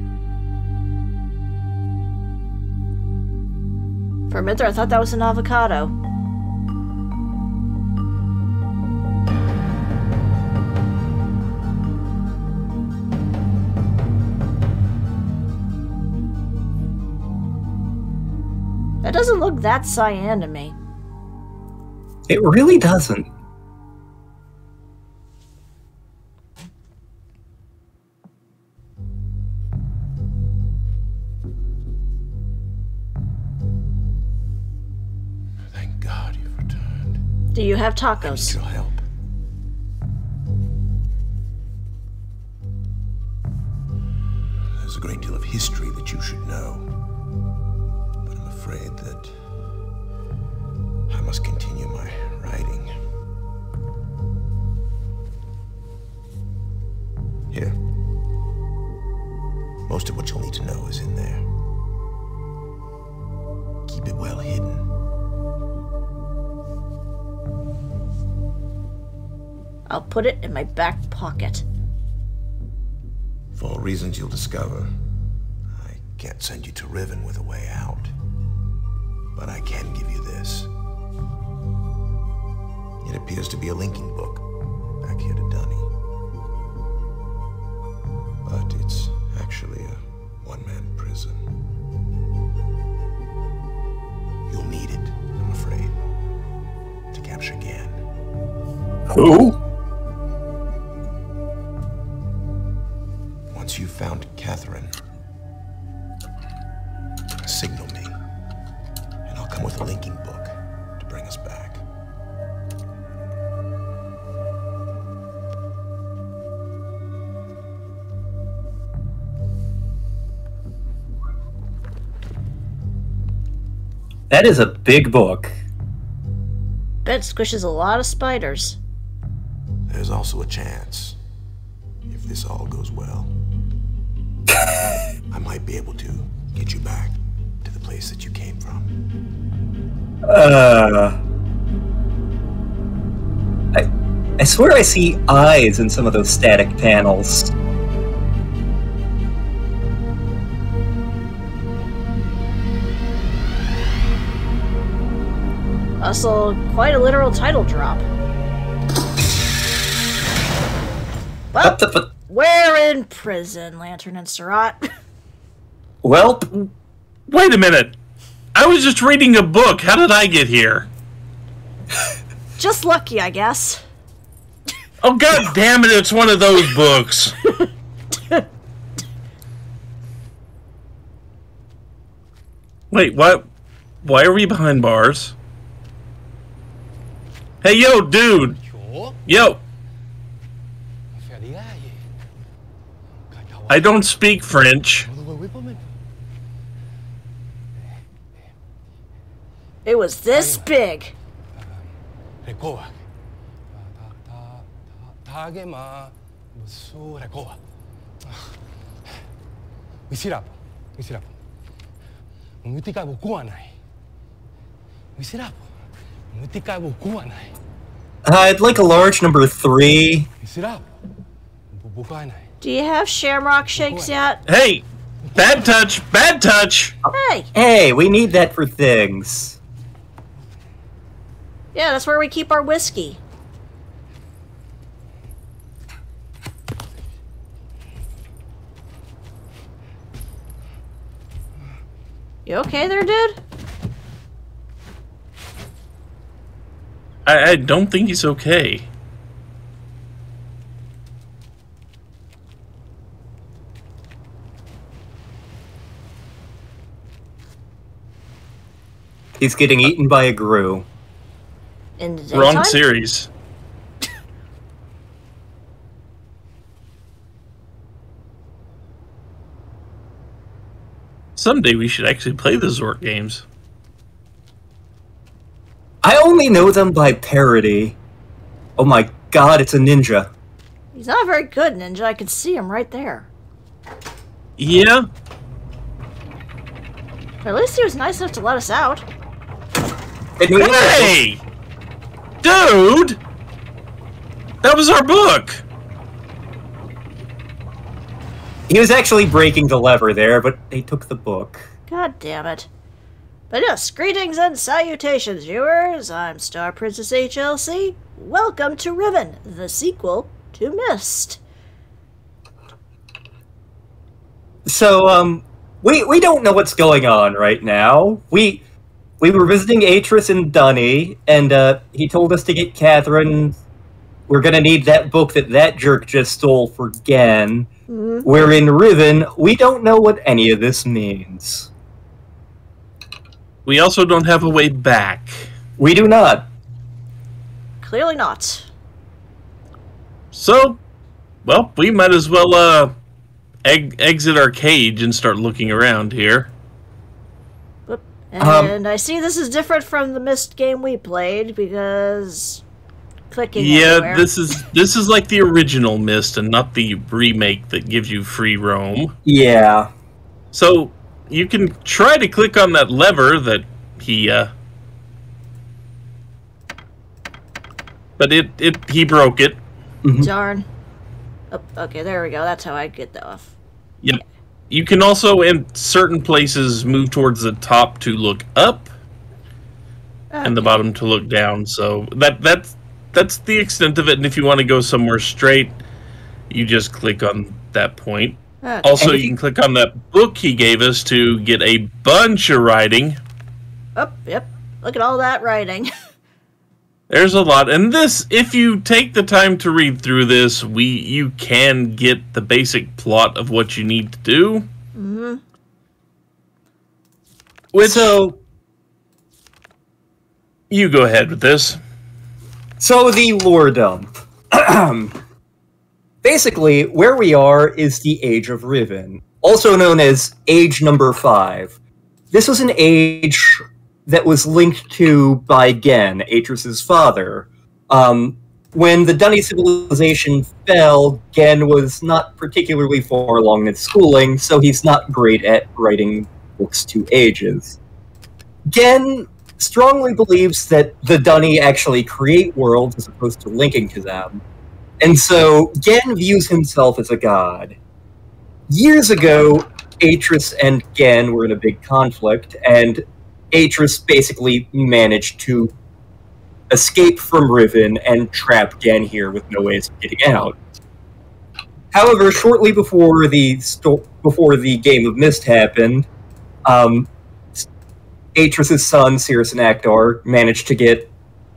For a minute I thought that was an avocado. That doesn't look that cyan to me. It really doesn't. Thank God you've returned. Do you have I need tacos? your help. There's a great deal of history that you should know. But I'm afraid that I must continue my writing. Here. Most of what you'll need to know is in there. Keep it well hidden. I'll put it in my back pocket. For reasons you'll discover, I can't send you to Riven with a way out. But I can give you this. It appears to be a linking book back here to D'ni. But it's actually a one-man prison. You'll need it, I'm afraid, to capture Gehn. Who? That is a big book. Bet squishes a lot of spiders. There's also a chance, if this all goes well, I might be able to get you back to the place that you came from. Uh. I, I swear I see eyes in some of those static panels. Also, quite a literal title drop. Well, the we're in prison, Lantern and Suraht. Well, Wait a minute. I was just reading a book. How did I get here? Just lucky, I guess. Oh god damn it, it's one of those books. Wait, what? Why are we behind bars? Hey, yo, dude. Yo, I don't speak French. It was this big. rekoa. Tage ma su rekoa. Misirapo, misirapo. Uh, I'd like a large number three. Misirapo. Bukua nai. Do you have shamrock shakes yet? Hey, bad touch, bad touch. Hey, Hey, we need that for things. yeah, that's where we keep our whiskey. You okay there, dude? I, I don't think he's okay. He's getting eaten by a grue. In the? Wrong series. Someday we should actually play the Zork games. I only know them by parody. Oh my god, it's a ninja. He's not very good, Ninja. I can see him right there. Yeah, But at least he was nice enough to let us out. Hey! Dude! That was our book! He was actually breaking the lever there, but they took the book. God damn it. But yes, greetings and salutations, viewers. I'm Star Princess HLC. Welcome to Riven, the sequel to Myst. So, um, we we don't know what's going on right now. We we were visiting Atrus and D'ni, and uh, he told us to get Catherine. We're gonna need that book that that jerk just stole for Gehn. Mhm. We're in Riven. We don't know what any of this means. We also don't have a way back. We do not. Clearly not. So, well, we might as well uh eg- exit our cage and start looking around here. Whoop. Um, And I see this is different from the Myst game we played because clicking Yeah, everywhere. this is this is like the original Myst and not the remake that gives you free roam. Yeah. So you can try to click on that lever that he uh but it it he broke it. Darn. Oh, okay, there we go. That's how I get that off. Yep. You can also in certain places move towards the top to look up and the bottom to look down. So that that's that's the extent of it. And if you want to go somewhere straight, you just click on that point. Okay. Also, And if you you- can click on that book he gave us to get a bunch of writing. Oh, yep. Look at all that writing. There's a lot, and this, if you take the time to read through this, we you can get the basic plot of what you need to do. Mm-hmm. Which So you go ahead with this. So the lore dump. Basically, where we are is the Age of Riven, also known as Age Number Five. This was an age that was linked to by Gehn, Atrus's father. Um, when the D'ni civilization fell, Gehn was not particularly far along in schooling, so he's not great at writing books to ages. Gehn strongly believes that the D'ni actually create worlds as opposed to linking to them. And so Gehn views himself as a god. Years ago, Atrus and Gehn were in a big conflict, and Atrus basically managed to escape from Riven and trap Gehn here with no ways of getting out. However, shortly before the before the game of Myst happened, um, son, Sirrus and Achenar, managed to get